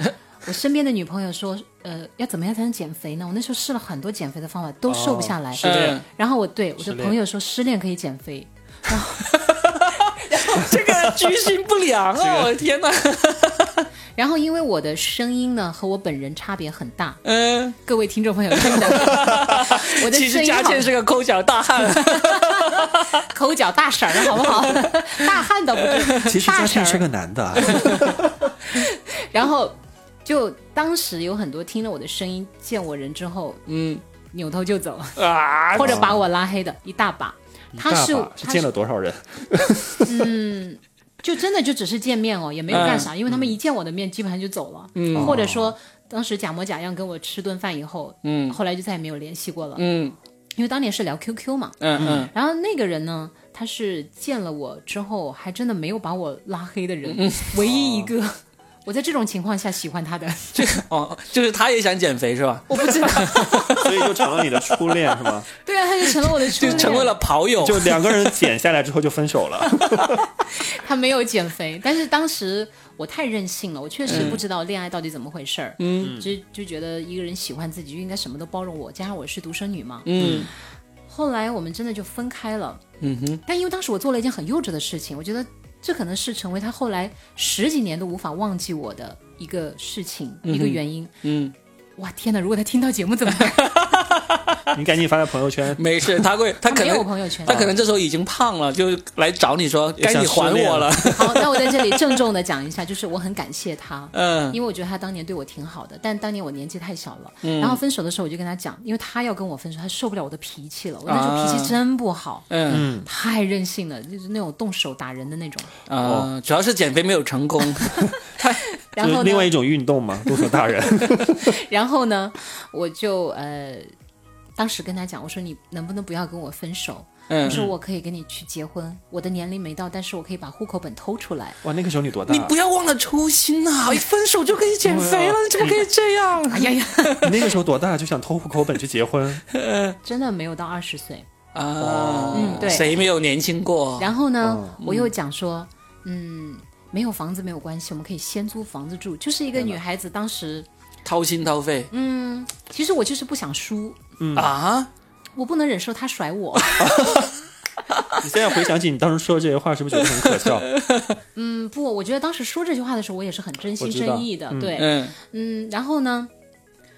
我身边的女朋友说，呃，要怎么样才能减肥呢？我那时候试了很多减肥的方法，都瘦不下来。哦是这样。然后我对我失的恋朋友说，失恋可以减肥。 这个居心不良啊！我的天哪，然后因为我的声音呢和我本人差别很大， 嗯，各位听众朋友，真 的，我的其声实音佳好倩是个抠脚大汉，抠脚大婶儿，好 不好？大汉倒不至于，其实大嘉婶庆儿是个男的啊，然后就当时有很多听了我的声音、见我人之后嗯扭头就走， 啊，或者把我拉黑的一大把。他是一大把是他见是了多少人？ 就真的就只是见面哦，也没有干嗯啥，因为他们一见我的面基本上就走了，嗯哦或者说当时假模假样跟我吃顿饭以后，嗯后来就再也没有联系过了，嗯因为当年是聊 QQ 嘛。嗯嗯然后那个人呢，他是见了我之后，还真的没有把我拉黑的人，唯一一个。我在这种情况下喜欢他的，哦，就是他也想减肥是吧？我不知道。所以就成了你的初恋是吗？ 对啊，他就成了我的初就恋，成为了跑友，就两个人减下来之后就分手 了。他没有减肥，但是当时我太任性了，我确实不知道恋爱到底怎么回事儿，嗯嗯，就就觉得一个人喜欢自己就应该什么都包容我，加上我是独生女嘛，嗯后来我们真的就分开了。嗯哼，但因为当时我做了一件很幼稚的事情，我觉得这可能是成为他后来十几年都无法忘记我的一个事情，一个原因。嗯，哇，天哪！如果他听到节目怎么 办？你赶紧发在朋友圈。没事，他会，他可没有我能朋友圈他。可能这时候已经胖了，就来找你说该你还我了。好，那我在这里郑重的讲一下，就是我很感谢他。嗯因为我觉得他当年对我挺好的，但当年我年纪太小了。嗯然后分手的时候，我就跟他讲，因为他要跟我分手，他受不了我的脾气了。我那时啊候脾气真不好，嗯太任性了，就是那种动手打人的那种。哦啊，主要是减肥没有成功。 然就后呢是另外一种运动嘛，动手打人。 嗯然后呢，我就呃，当时跟他讲，我说你能不能不要跟我分手？我嗯，说我可以跟你去结婚，我的年龄没到，但是我可以把户口本偷出 来。哇，那个时候你多大？啊你啊不要忘了初心呐！哎一分手就可以减肥了，你怎么可以这样？ 哎呀呀，你那个时候多大就想偷户口本去结 婚？真的没有到二十岁。啊，嗯对谁没有年轻过？然后哦呢，我又讲说，嗯，没有房子没有关系，我们可以先租房子住。就是一个女孩子，当时掏心掏肺嗯，其实我就是不想输，啊！我不能忍受他甩 我。你现在回想起你当时说这些话，是不是觉得很可 笑？嗯，不，我觉得当时说这句话的时候，我也是很真心我知道真意的，对，嗯嗯，然后呢，